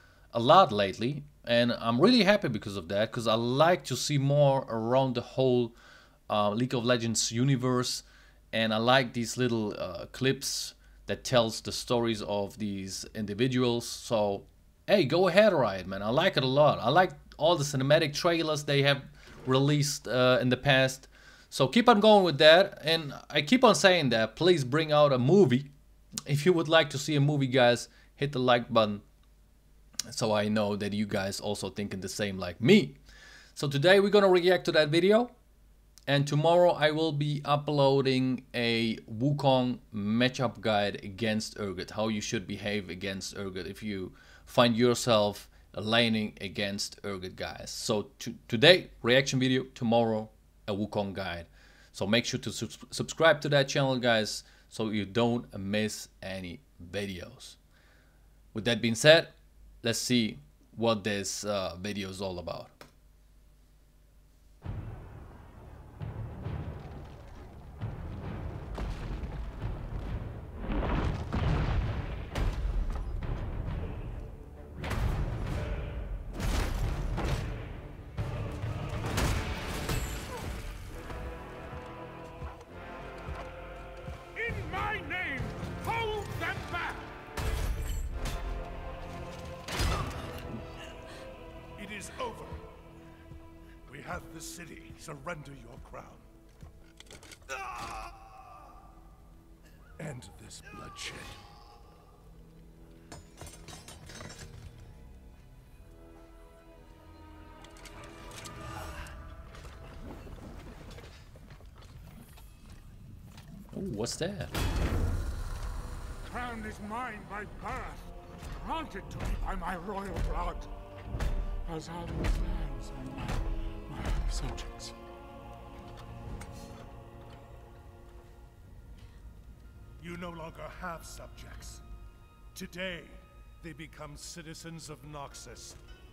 a lot lately and I'm really happy because of that because I like to see more around the whole uh, League of Legends universe and I like these little uh, clips that tells the stories of these individuals. So hey, go ahead Riot man. I like it a lot. I like all the cinematic trailers they have released uh, in the past so keep on going with that. And I keep on saying that. Please bring out a movie. If you would like to see a movie, guys, hit the like button. So I know that you guys also thinking the same like me. So today we're going to react to that video. And tomorrow I will be uploading a Wukong matchup guide against Urgot. How you should behave against Urgot if you find yourself laning against Urgot guys. So to, today, reaction video. Tomorrow, a Wukong guide. So make sure to su subscribe to that channel guys so you don't miss any videos. With that being said, let's see what this uh, video is all about. Have the city surrender your crown. End this bloodshed. Ooh, what's that? Crown is mine by birth, granted to me by my royal blood. As are these lands and my subjects. You no longer have subjects. Today, they become citizens of Noxus.